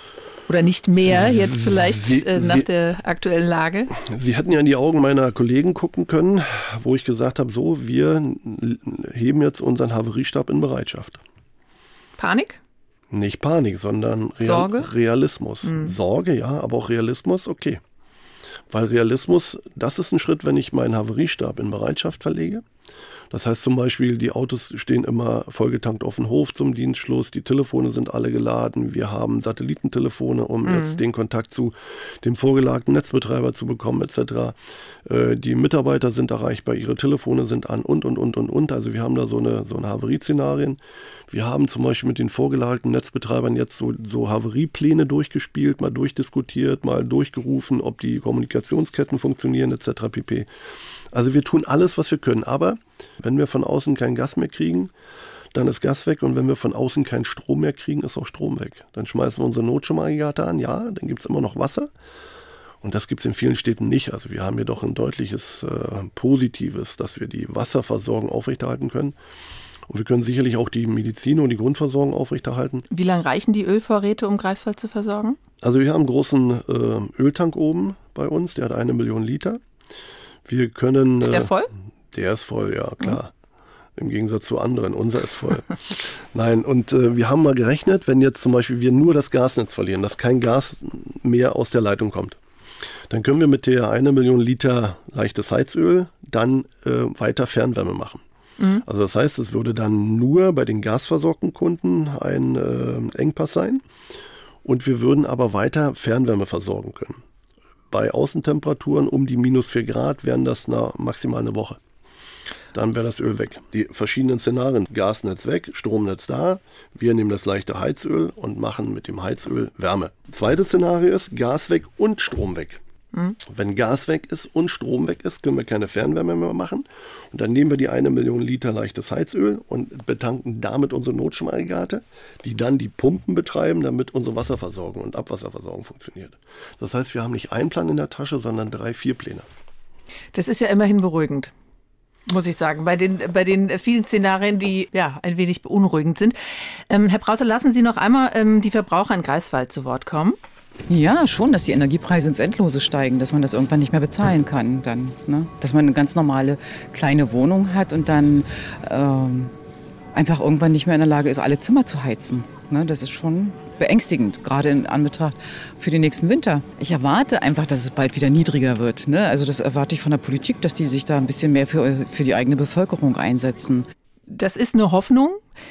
Oder nicht mehr jetzt vielleicht Sie, äh, nach Sie, der aktuellen Lage? Sie hätten ja in die Augen meiner Kollegen gucken können, wo ich gesagt habe, so, wir heben jetzt unseren Haveriestab in Bereitschaft. Panik? Nicht Panik, sondern Real Sorge? Realismus. Mhm. Sorge, ja, aber auch Realismus, okay. Weil Realismus, das ist ein Schritt, wenn ich meinen Haveriestab in Bereitschaft verlege. Das heißt zum Beispiel, die Autos stehen immer vollgetankt auf dem Hof zum Dienstschluss, die Telefone sind alle geladen, wir haben Satellitentelefone, um mhm. jetzt den Kontakt zu dem vorgelagten Netzbetreiber zu bekommen etc. Äh, die Mitarbeiter sind erreichbar, ihre Telefone sind an und und und und und. Also wir haben da so eine, so eine Haverieszenarien. Wir haben zum Beispiel mit den vorgelagerten Netzbetreibern jetzt so, so Haveriepläne durchgespielt, mal durchdiskutiert, mal durchgerufen, ob die Kommunikationsketten funktionieren etc. pp. Also wir tun alles, was wir können. Aber wenn wir von außen kein Gas mehr kriegen, dann ist Gas weg und wenn wir von außen keinen Strom mehr kriegen, ist auch Strom weg. Dann schmeißen wir unsere Notstromaggregate an, ja, dann gibt es immer noch Wasser. Und das gibt es in vielen Städten nicht. Also wir haben hier doch ein deutliches äh, Positives, dass wir die Wasserversorgung aufrechterhalten können. Und wir können sicherlich auch die Medizin und die Grundversorgung aufrechterhalten. Wie lange reichen die Ölvorräte, um Greifswald zu versorgen? Also wir haben einen großen äh, Öltank oben bei uns, der hat eine Million Liter. Wir können. Ist der äh, voll? Der ist voll, ja, klar. Mhm. Im Gegensatz zu anderen. Unser ist voll. Nein, und äh, wir haben mal gerechnet, wenn jetzt zum Beispiel wir nur das Gasnetz verlieren, dass kein Gas mehr aus der Leitung kommt, dann können wir mit der eine Million Liter leichtes Heizöl dann äh, weiter Fernwärme machen. Mhm. Also das heißt, es würde dann nur bei den gasversorgten Kunden ein äh, Engpass sein und wir würden aber weiter Fernwärme versorgen können bei Außentemperaturen um die minus 4 Grad wären das na, maximal eine Woche. Dann wäre das Öl weg. Die verschiedenen Szenarien. Gasnetz weg, Stromnetz da. Wir nehmen das leichte Heizöl und machen mit dem Heizöl Wärme. Zweites Szenario ist Gas weg und Strom weg. Mhm. Wenn Gas weg ist und Strom weg ist, können wir keine Fernwärme mehr machen. Und dann nehmen wir die eine Million Liter leichtes Heizöl und betanken damit unsere Notstromaggregate, die dann die Pumpen betreiben, damit unsere Wasserversorgung und Abwasserversorgung funktioniert. Das heißt, wir haben nicht einen Plan in der Tasche, sondern drei, vier Pläne. Das ist ja immerhin beruhigend muss ich sagen, bei den, bei den vielen Szenarien, die ja ein wenig beunruhigend sind. Ähm, Herr Brause, lassen Sie noch einmal ähm, die Verbraucher in Greifswald zu Wort kommen. Ja, schon, dass die Energiepreise ins Endlose steigen, dass man das irgendwann nicht mehr bezahlen kann. Dann, ne? Dass man eine ganz normale kleine Wohnung hat und dann ähm, einfach irgendwann nicht mehr in der Lage ist, alle Zimmer zu heizen. Ne? Das ist schon beängstigend, gerade in Anbetracht für den nächsten Winter. Ich erwarte einfach, dass es bald wieder niedriger wird. Ne? Also das erwarte ich von der Politik, dass die sich da ein bisschen mehr für, für die eigene Bevölkerung einsetzen. Das ist eine Hoffnung.